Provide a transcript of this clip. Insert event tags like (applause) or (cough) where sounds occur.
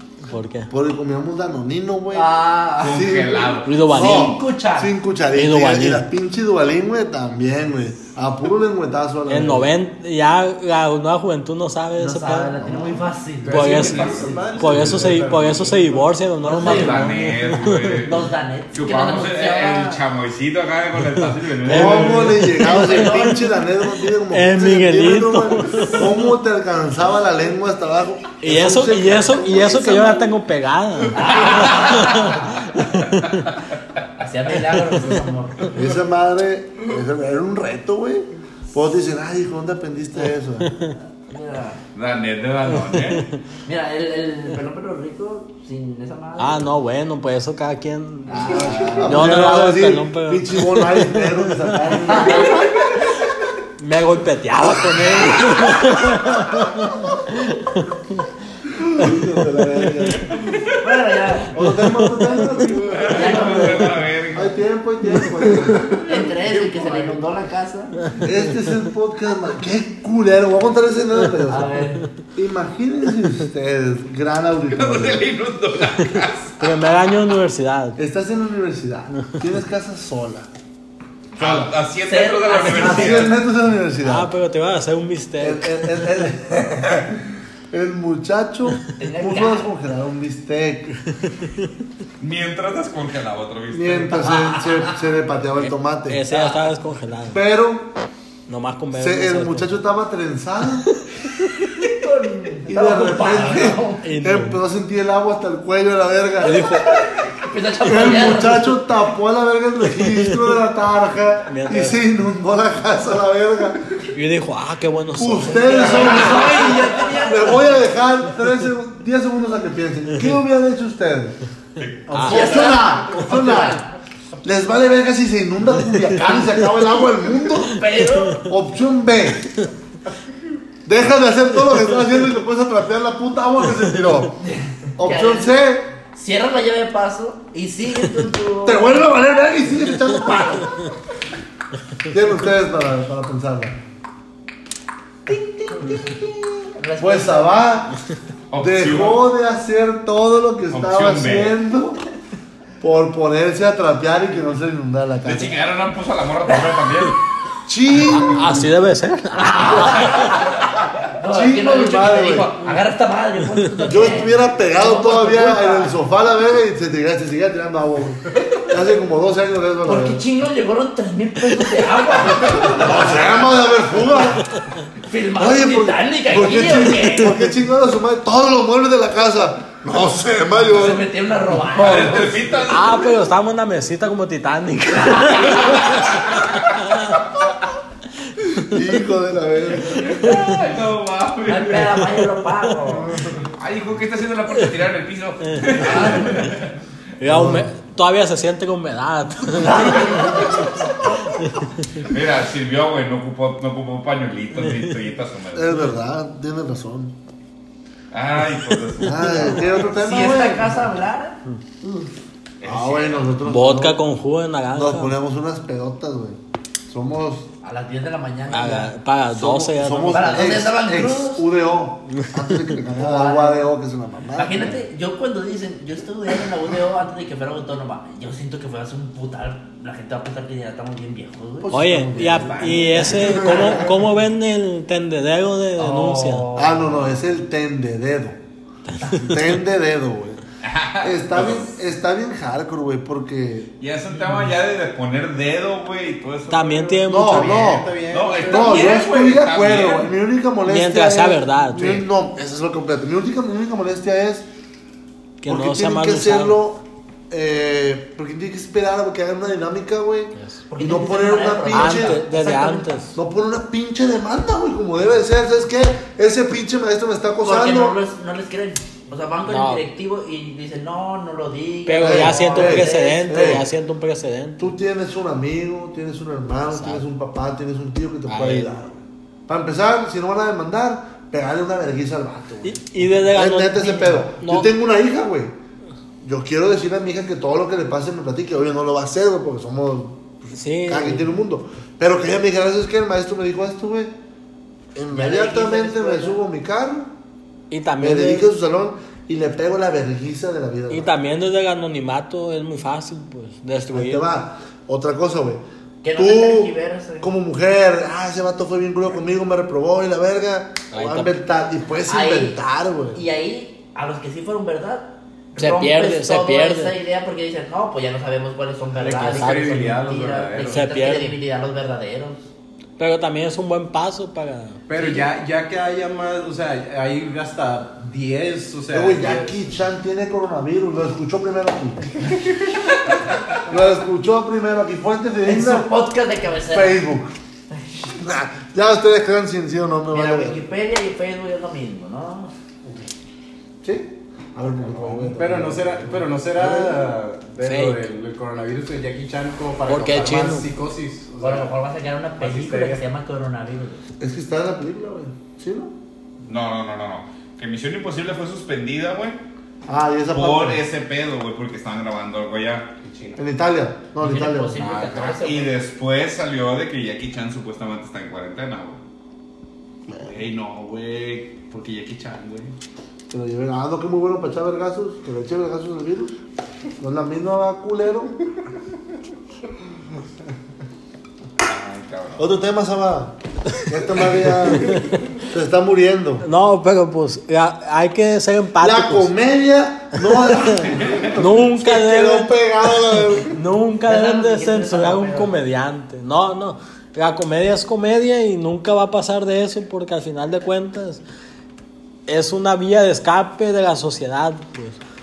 ¿Por qué? Porque comíamos danonino, güey. Ah, Sí. Congelado. Ruido Badín. Sin cuchara. Sin Y cucharita. Y, Duvalín. y la pinche Duvalín, güey, también, güey. A puro lengüetazo. a la En verga. 90, ya la nueva juventud no sabe no ese sabe, pedo. la tiene muy fácil. Por Sí, eso- fácil. Por eso se, por eso se divorcian los nuevos Por eso- matrimonios. Danés, güey. Los danets. que Chupamos no el, nos gustaba. el chamoycito acá con el tazo y veneno. ¿Cómo le llegaba ese pinche danés? no tiene como Eh, 15 Miguelito. centímetros, güey? ¿Cómo te alcanzaba la lengua hasta abajo? Y eso, y eso, y eso que yo la tengo pegada. Hacía milagros, mi amor. Esa madre, esa- era un reto, güey. Pues dicen, ay, hijo, ¿dónde aprendiste eso? Mira, Danés de Danone. mira, el, el pelón pero rico sin esa madre. Ah, no, bueno, pues eso cada quien. Yo no lo hago el pelón, pero- Pinche bono ahí, negro que sacaron. Me golpeteaba con él. Hijo de la verga. Bueno, ya. Otro tema, otro tema, güey. Hay tiempo, hay tiempo. Entre eso y que se le inundó la casa. Este es el podcast más. ¡Qué culero! Voy a contar ese nuevo pedazo. A ver. Imagínense ustedes, gran Se (laughs) auditorio. le inundó la casa. Primer año de universidad. Estás en la universidad, tienes casa sola. A 100 metros de la A 100 universidad. metros de la Ah, universidad. pero te iba a hacer un El, misterio. el- el- el- el muchacho Tenía puso a cara. descongelar un bistec Mientras descongelaba otro viste. mientras se, se- se le pateaba el tomate. Ese ya estaba descongelado. Pero Nomás con ver. se- ese- el muchacho estaba trenzado y de Estaba ocupado. repente Y no. empezó a sentir el agua hasta el cuello de la verga. Y dijo, Empieza a El chapotear. muchacho tapó a la verga el registro de la tarja y se inundó la casa a la verga. y dijo, ah, qué bueno sos. Ustedes son Le voy a dejar 3 seg- 10 segundos a que piensen. ¿Qué hubieran hecho ustedes? Ah. Pues nada, pues nada. Les vale verga si se inunda Culiacán y se acaba el agua del mundo. Pero Opción B. Deja de hacer todo lo que estás haciendo y te puedes atrapear la puta agua que se tiró. Opción C. cierra la llave de paso y sigue tú tu. Te vuelve a valer verga y sigues echando palo. Tienen ustedes para, para pensarlo. Respuesta. Pues Sabá Opción. dejó de hacer todo lo que estaba Opción B. haciendo por ponerse a trapear y que no se le inundara la Le casa. chingaron la puso a la morra primero también. ¡Ching! Así debe ser. No, es que no Chingo mi dicho que madre, te dijo, agarra esta madre. ponte tú Yo también". estuviera pegado todavía en el sofá a la verga y se te se seguía tirando agua. güey. Hace como 12 años de eso a la ¿Por qué verga. chingos llegaron 3 mil pesos de agua? O sea, madre, de haber fuga. Filmaron Oye, ¿por, Titanic aquí, ¿por qué ¿o qué? ching- por qué chingaron a su madre todos los muebles de la casa? No sé, Mario. Se metieron a robar. El terfita, Ah, pero estábamos en una mesita como Titanic. Hijo de la verga. Ay, no Al mames. pedo, ma, yo lo pago. Ay, hijo, ¿qué está haciendo la puerta tirada en el piso? Eh. Mira, hume- Todavía se siente con humedad. Mira, sirvió, güey, no ocupó, no ocupó pañuelitos ni toallitas húmedas. Es verdad, tienes razón. Ay, pues de su- Ay, ¿qué otro tema, Si güey? esta casa hablara, Ah, güey, nosotros. Vodka no- con jugo de Nos naranja. ponemos unas pedotas, güey. Somos. a las 10 de la mañana. Para, para 12 ya. Somos Para, ¿dónde estaban ex crudos? UDO. Antes de que le cagara agua ADO, que es una mamada. Imagínate, yo cuando dicen, yo estudié en la UDO antes de que fuera autónoma, yo siento que fue hace un putal, la gente va a pensar que ya estamos bien viejos, güey. Pues, Oye, y, a- y ese, ¿cómo, ¿cómo ven el tendedero de denuncia? Oh. Ah, no, no, es el tendededo. Tendededo, güey. Está bien, está bien hardcore, güey, porque. Ya es un tema ya de, de poner dedo, güey, y todo eso. También tiene No, mucho. no. No, está No, bien, yo estoy güey, de está acuerdo, bien. güey. Mi única molestia. Mientras sea es- verdad, mi- sí. No, eso es lo completo. Mi única, mi única molestia es. Que porque no sea tienen mal que usado. hacerlo. Eh, porque tienen que esperar a que hagan una dinámica, güey. Yes. Y no poner una pinche. Antes, desde Exactamente. antes. No poner una pinche demanda, güey, como debe de ser. ¿Sabes qué? Ese pinche maestro me está Porque no, acosando. los- no les creen. O sea, van con No. el directivo y dicen, no, no lo digas. Pero Ey, ya no, siento un ey, precedente, ey. ya siento un precedente. Tú tienes un amigo, tienes un hermano, Exacto. tienes un papá, tienes un tío que te A puede ver. ayudar. güey. Para empezar, si no van a demandar, pegarle una vergüenza al vato, güey. Y, y desde la Es no- neta ese pedo. no- Yo tengo una hija, güey. Yo quiero decirle a mi hija que todo lo que le pase me platique. Obvio, no lo va a hacer, güey, porque somos. Sí. Cada quien tiene un mundo. Pero que ella me dijera, ¿sabes qué? El maestro me dijo esto, güey. Inmediatamente Ya le dijiste a la me escuela. subo a mi carro, Y me también, de- dedico a su salón y le pego la vergüenza de la vida. y güey. también desde el anonimato es muy fácil, pues, Ahí destruir. te va. Otra cosa, güey. Que no Tú, te tergiverse. como mujer, ah, ese vato fue bien culo conmigo, me reprobó y la verga. Ahí Va a está. inventar. Y puedes Ahí- inventar, Y güey. ahí, a los que sí fueron verdad, Se rompes pierde, se toda pierde. Esa idea porque dicen, no, pues ya no sabemos cuáles son Le verdades. quitas cuáles son credibilidad a los mentiras, verdaderos. le Se quitas pierde. credibilidad a (laughs) los verdaderos. Pero también es un buen paso para. Pero ya, ya que haya más, o sea, hay hasta 10, o sea. Güey, diez. Jackie Chan tiene coronavirus, lo escuchó primero aquí. (laughs) lo escuchó primero aquí. Fuente de Es un Digna, podcast de cabecera. Facebook. Nah, ya ustedes crean si sí o no, me Mira, vale verga. Wikipedia y Facebook es lo mismo, ¿no? ¿Sí? A ver, porque güey, Pero no será, pero no será de lo del, del coronavirus de Jackie Chan como para Porque es causar más chino. psicosis. Pues, o O a lo sea. mejor va a sacar una Más película que histeria. se llama Coronavirus. Es que está en la película, güey. ¿Sí, no? No, no, no, no, no. Que Misión Imposible fue suspendida, güey, Ah, y esa por parte. ese pedo, güey, porque estaban grabando algo allá. En Italia. No, Ah, en Misión Italia. Imposible Ajá, 14, Y güey. después salió de que Jackie Chan supuestamente está en cuarentena, güey. Güey, no, güey. Porque Jackie Chan, güey. Que lo lleven. Ah, no, que muy bueno para echar vergazos. Que le eche vergazos al virus. No es la misma, va, culero. Ay, cabrón. Otro tema, Saba. Esta madre ya se está muriendo. No, pero pues ya, hay que ser La empáticos. comedia (laughs) no Nunca quedó deben, pegada. la verga. nunca Perdón, deben de si quieres censurar a un hablar, pero- comediante. No, no. La comedia es comedia y nunca va a pasar de eso porque al final de cuentas es una vía de escape de la sociedad. Pues.